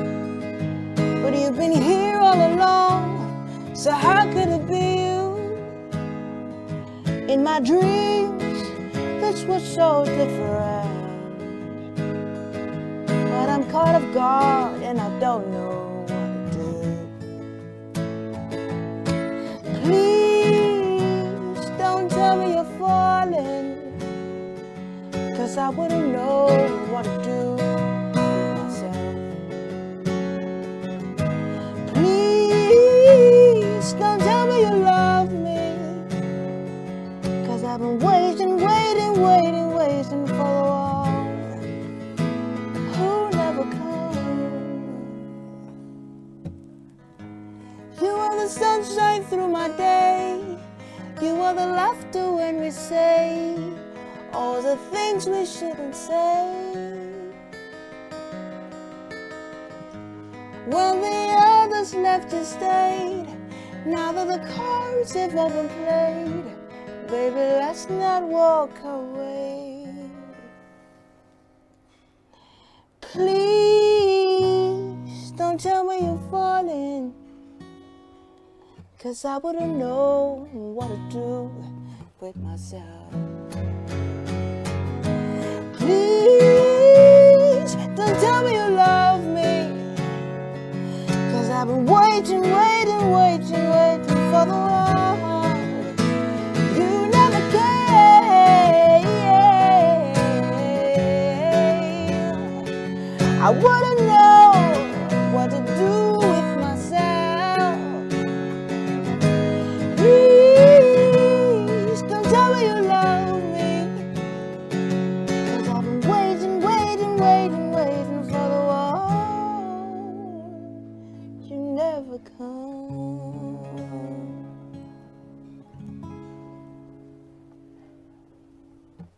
But you've been here all along, so how could it be you? In my dreams, this was so different. But I'm caught off guard and I don't know what to do. Please don't tell me you're falling. Cause I wouldn't know what to do with myself. Please don't tell me you love me. Cause I've been waiting, waiting, waiting, waiting for the one who never come. You are the sunshine through my day. You are the laughter when we say all the things we shouldn't say. When the others left you stayed, now that the cards have all been played, baby, let's not walk away. Please don't tell me you're falling. Cause I wouldn't know what to do with myself. Please don't tell me you love me. Cause I've been waiting, waiting, waiting, waiting for the one. You never came. I wouldn't know what to do with myself. Please don't tell me you love me. Cause I've been waiting, waiting, waiting, waiting for the one you never come.